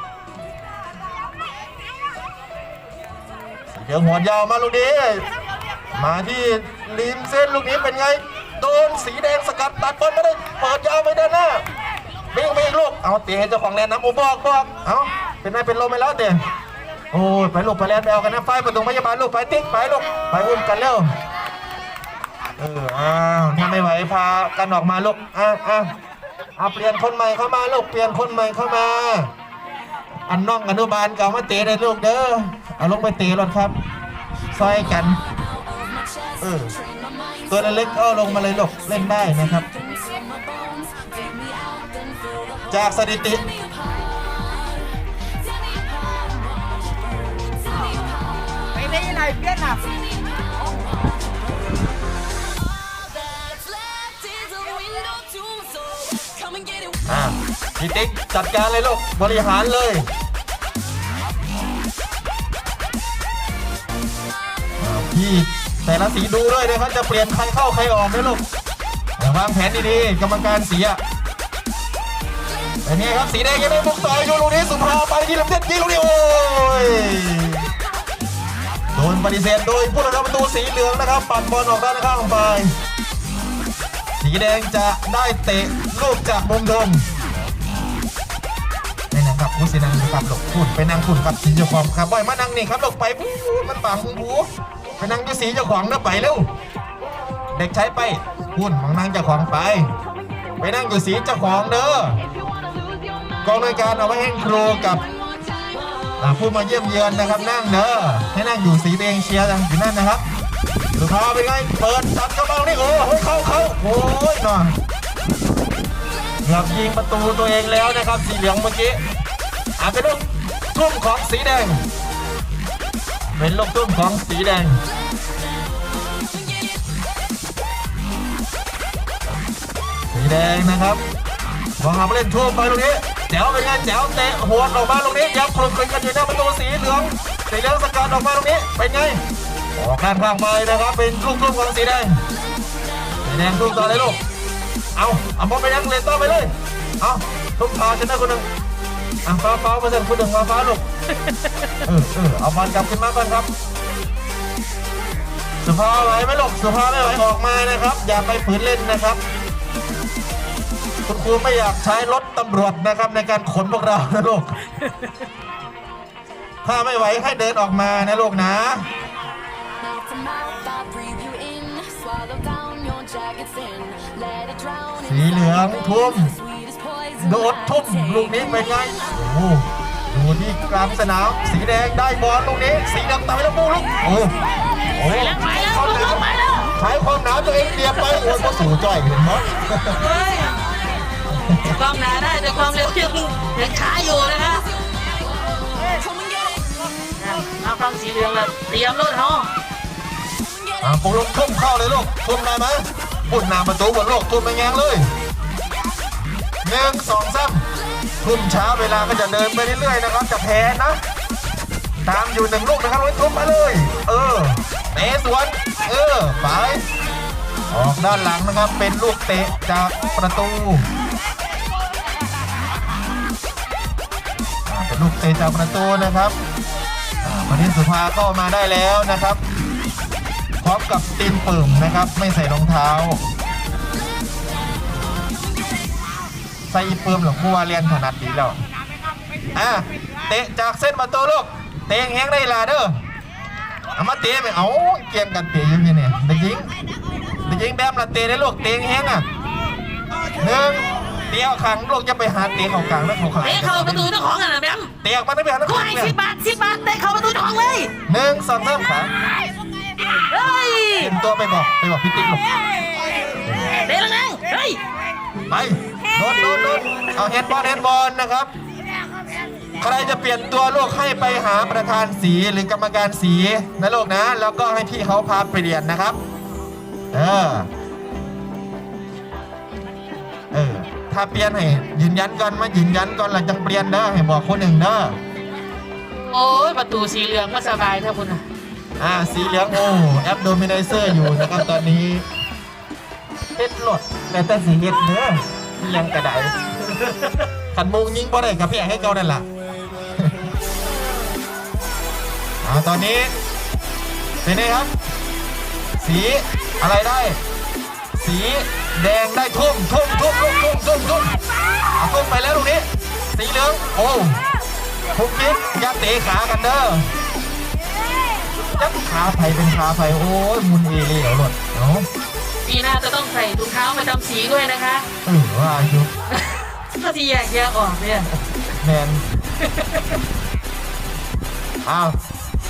ดี๋ยวหัวยาวมาลูกนี้มาที่ริมเส้นลูกนี้เป็นไง โดนสีแดงสกัดตัดบอลไม่ได้เปิดยาวไปด้านหน้าวิ่งไปอีกลูกเอาเตะให้เจ้าของแลนน้ำอุบอกบอกเอาเป็นไงเป็นลมไปแล้วเตะ โอ้ยไปลูกไปแลนด์ไปเอากันนะไฟประตูพยาบาลลูกไปติ๊กไปลูกไปอุ้มกันเร็วเอออ้าวถ้าไม่ไหวพากันออกมาลูกอะอะเอาเปลี่ยนคนใหม่เข้ามาลูกเปลี่ยนคนใหม่เข้ามา อันน้องอนุบาลเก่ามาเตะได้ลูกเด้อเอาลงไปเตะรถครับซอยกันเออตัวเล็กๆก็ลงมาเลยลูกเล่นได้นะครับ จากสถิติ ไปได้ยังไงเพื่อนอะอ่าพี่ติ๊กจัดการเลยลูกบริหารเลยอ่าพี่แต่ละสีดูด้วยนะครับจะเปลี่ยนใครเข้าใครออกด้วยลูกอย่าวางแผนดีๆกรรมการเสียอันนี้ครับสีแดงยังไม่บุกต่อยดูลูกนี้สุภาไปที่ลำเส้นยิงลูกนี้โอ้ย ดนปฏิเสธโดยผู้รักษาประตูสีเหลืองนะครับ ปัดบอลออกด้านข้างไป สีแดงจะได้เตะลูกจากมุมดงนี่นะครับผู้สีนังครับหลบคุณไปนั่งคุณครับสีเจ้าของครับบ่อยมานั่งนี่ครับหลบไปปู๊มันปังปู๊ไปนั่งอยู่สีเจ้าของนะไปเร็วเด็กใช้ไปคุณมองนั่งเจ้าของไป ไปนั่งอยู่สีเจ้าของเด้อกองนวยการเอาไว้ให้ครูกับ ผู้มาเยี่ยมเยือนนะครับนั่งเด้อให้นั่งอยู่สีเบงเชียร์อยู่นั่นนะครับสุภาเป็นไงเปิดตัดกระเป๋านี่โอ้โหเข้าเข้าโอ้ยหน่อยเกือบยิงประตูตัวเองแล้วนะครับ สีเหลืองเมื่อกี้อาเป็นลูกทุ่มของสีแดง เป็นลูกทุ่มของสีแดงสีแดงนะครับวางมาเล่นทุ่มไปตรงนี้ แจ๋วเป็นไงแจ๋วเตะหัวออกมาตรงนี้ยับคลุมกันอยู่หน้าประตูสีเหลืองสีเหลืองสกัดออกมาตรงนี้เป็นไงออกข้างข้างไปนะครับเป็นลูกทุ่มของสีแดงสีแดงทุ่มต่อเลยลูกเอาเอาบอลไปยังเลนต่อไปเลยเอาทุ่มพาชนะคนหนึ่งอะฟ้าฟ้าเปอร์เซ็นต์คนหนึ่งฟ้าฟ้าลูกเออเออเอาบอลกลับขึ้นมาก่อนครับสุภาพไหวไหมลูกสุภาพไม่ไหวออกมานะครับ อย่าไปฝืนเล่นนะครับ คุณครูไม่อยากใช้รถตำรวจนะครับในการขนพวกเรานะลูก ถ้าไม่ไหวให้เดินออกมานะลูกนะ สีเหลืองทุ่ม โดดทุ่มลูกนี้เป็นไงโอ้โหดูที่กลางสนามสีแดงได้บอลลูกนี้ สีดำตามไปแล้วปูลูกโอ้โหโอ้โหไปแล้วไปแล้วลูกไปแล้วใช้ความหนาวตัวเองเตรียมไปโอ้ยก็สู่จ้อยเห็นไหมเฮ้ย ความหนาได้แต่ความเร็วยังยังช้าอยู่นะคะเอาฟังสีเหลืองเลยเตรียมรถเขาอ่าปูลูกทุ่มเข้าเลยลูกทุ่มได้ไหมปุ่นหน้าประตูบนโลกทุ่มไปแงงเลยหนึ่งสองสามทุ่มช้าเวลาก็จะเดินไปเรื่อยๆนะครับ จะแพ้นะ ตามอยู่หนึ่งลูกนะครับไว้ทุ่มมาเลย เออเตะสวน เออ ไป ออกด้านหลังนะครับเป็นลูกเตะจากประตู ลูกเตะจากประตูนะครับอ่าวันนี้สุภาก็มาได้แล้วนะครับ พร้อมกับตีนปื่มนะครับ ไม่ใส่รองเท้า ใส่ปื่มหลวงพ่อเรียนถนัดดีแล้วอะเตะจากเส้นประตูลูกเตะแห้งได้ลาเด้อเอามาเตะไปเอาเกียงกันเตะยู่ที่เนี่ยเด็กหญิงเด็กหญิงแบบละเตะได้ลูกเตะแห้งอะหนึ่ง เตะเอาขังลูกจะไปหาเตะเขากลางแล้วเขาขังเตะเข้าประตูเจ้าของอะนะแบมเตะออกมาได้ไปหากูเขาให้เนี่ยสิบบาทสิบบาทเตะเข้าประตูเจ้าของเลยหนึ่งสองสามขาเฮ้ยเตรียมตัวไปบอกไปบอกพี่ติ๊กลูกเตะแรงๆเฮ้ยไปโดนโดนโดนเอาเฮดบอลเฮดบอลนะครับใครจะเปลี่ยนตัวลูกให้ไปหาประธานสีหรือกรรมการสีนะลูกนะ แล้วก็ให้พี่เขาพาไปเรียนนะครับ เออ เออ ถ้าเปลี่ยนให้ยืนยันก่อนมายืนยันก่อนหลังจังเปลี่ยนเด้อให้บอกคนหนึ่งเด้อโอ้ยประตูสีเหลืองก็สบายเท่าคุณนะอ่าสีเหลืองโอ้แอปโดมิเนเซอร์อยู่นะครับตอนนี้เฮ็ดหลดแต่แต่สีเฮ็ดเด้อยังกระไดขันมุงยิงบ่ได้กับพี่ให้เกานั่นล่ะอ่าตอนนี้ทีนี้ครับ สีอะไรได้ สี แดงได้ทุ่มทุ่มทุ่มทุ่มทุ่มทุ่มทุ่มเอาทุ่มไปแล้วลูกนี้ สีเหลืองโอ้ทุกคิดยาเตะขากันเด้อยัดขาไผ่เป็นขาไผ่โอ้ยมุนเอเลยเหรอหลดเนาะปีหน้าจะต้องใส่ถุงเท้าประจำสีด้วยนะคะเออว่าอยู่ก็ที่แยกแยะออกเนี่ยแมนอ้าว